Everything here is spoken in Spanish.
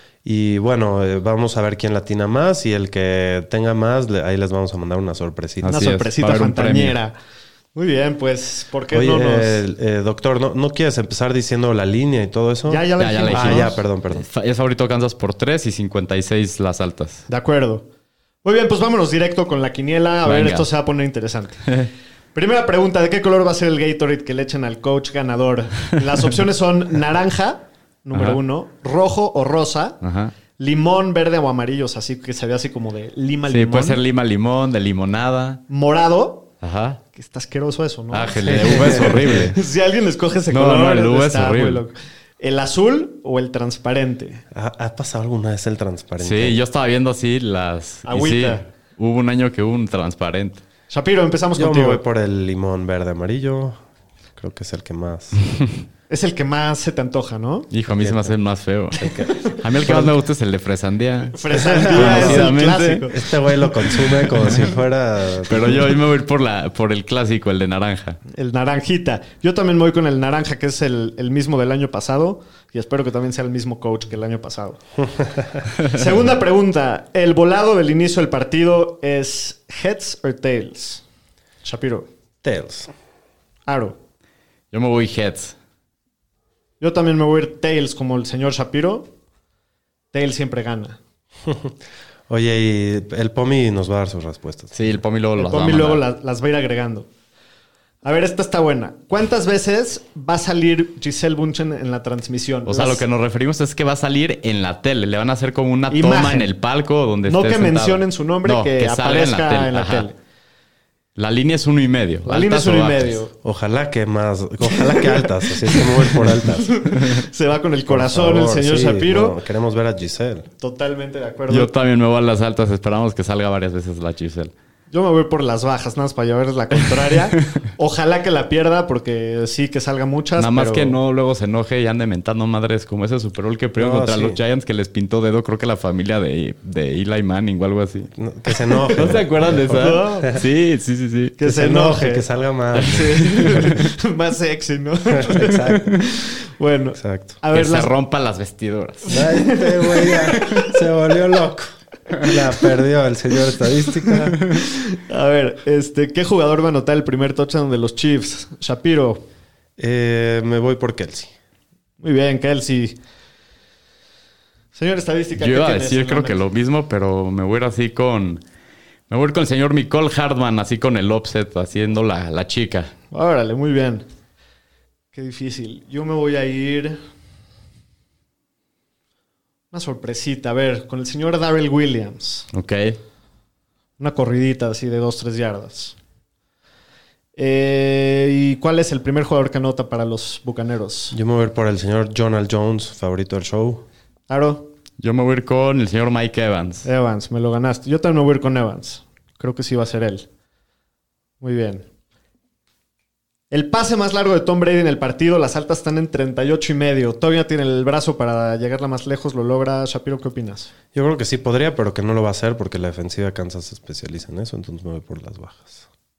Y bueno, eh, vamos a ver quién latina más y el que tenga más, le- ahí les vamos a mandar una sorpresita. Una Así es, sorpresita va a haber un fantañera. Muy bien, pues, ¿por qué Oye, no nos...? eh, eh, doctor, ¿no, ¿no quieres empezar diciendo la línea y todo eso? Ya, ya, la Ya, ya la dijimos. Ah, dijimos. ya, perdón, perdón. Fa- Es favorito Kansas por 3 y 56 las altas. De acuerdo. Muy bien, pues vámonos directo con la quiniela. A ver, Venga. esto se va a poner interesante. Primera pregunta, ¿de qué color va a ser el Gatorade que le echen al coach ganador? Las opciones son naranja, número Ajá. uno, rojo o rosa, Ajá. limón, verde o amarillos, así que se ve así como de lima Sí, limón. puede ser lima limón, de limonada. morado, Ajá. que está asqueroso eso, ¿no? Ángel, Ah, de uva es horrible. si alguien les coge ese No, color, no, el uva es está muy horrible. loco. ¿El azul o el transparente? ¿Ha, ha pasado alguna vez el transparente? Sí, yo estaba viendo así las. y Agüita. sí, hubo un año que hubo un transparente. Shapiro, empezamos Yo me contigo. voy por el limón verde amarillo. Creo que es el que más. Es el que más se te antoja, ¿no? Hijo, a mí se me hace el más feo. A mí el que más me gusta es el de fresandía. Fresandía es el Conocidamente. clásico. Este güey lo consume como si fuera. Pero yo hoy me voy a ir por, la, por el clásico, el de naranja. El naranjita. Yo también me voy con el naranja, que es el, el mismo del año pasado. Y espero que también sea el mismo coach que el año pasado. Segunda pregunta. ¿El volado del inicio del partido es heads or tails? Shapiro. Tails. Aro. Yo me voy heads. Yo también me voy a ir tails como el señor Shapiro. Tails siempre gana. Oye, y el Pomi nos va a dar sus respuestas. Sí, el Pomi luego El las va Pues a Pomi luego mandar. la- las va a ir agregando. A ver, esta está buena. ¿Cuántas veces va a salir Giselle Bunchen en la transmisión? O sea, Las- lo que nos referimos es que va a salir en la tele. Le van a hacer como una toma Imagen. en el palco donde No esté que sentado. mencionen su nombre, No, que, salga aparezca en la Ajá. tele. La línea es uno y medio. La línea es Altas o uno y bajas. medio. Ojalá que más, ojalá que altas, así es que me voy a ir por altas. Se va con el Por corazón favor, el señor sí, Shapiro. no, queremos ver a Giselle. Totalmente de acuerdo. Yo Yo, también me voy a las altas. Esperamos que salga varias veces la Giselle. me voy por las bajas, nada más para llevarles la contraria. Ojalá que la pierda, porque sí que salga muchas. Nada más pero- que no luego se enoje y ande mentando madres como ese Super Bowl que perdió No, contra sí. los Giants que les pintó dedo, creo que la familia de, de Eli Manning o algo así. No, que se enoje. ¿No se acuerdan de esa? No. Sí, sí, sí, sí. Que se enoje. Que salga mal. Sí. más sexy, ¿no? Exacto. bueno. Exacto. A ver, que las- se rompa las vestiduras. Ay, este güey ya se volvió loco. La perdió el señor estadística. a ver, este, ¿qué jugador va a anotar el primer touchdown de los Chiefs? Shapiro. Eh, me voy por Kelsey. Muy bien, Kelsey. Señor estadística, Yo ¿qué iba a tienes decir en creo la que mente? lo mismo, pero me voy a ir así con... Me voy a ir con el señor Nicole Hardman, así con el offset, haciendo la, la chica. Órale, muy bien. Qué difícil. Yo me voy a ir. Una sorpresita, a ver, con el señor Darrell Williams. Ok. Una corridita así de 2-3 yardas. Eh, ¿Y cuál es el primer jugador que anota para los bucaneros? Yo me voy a ir por el señor Jonald Jones, favorito del show. Aro, Yo me voy a ir con el señor Mike Evans. Evans, me lo ganaste. Yo también me voy a ir con Evans. Creo que sí va a ser él. Muy bien. El pase más largo de Tom Brady en el partido, las altas están en 38 y medio. Todavía tiene el brazo para llegarla más lejos, lo logra. Shapiro, ¿qué opinas? Yo creo que sí podría, pero que no lo va a hacer porque la defensiva de Kansas se especializa en eso, entonces me voy por las bajas.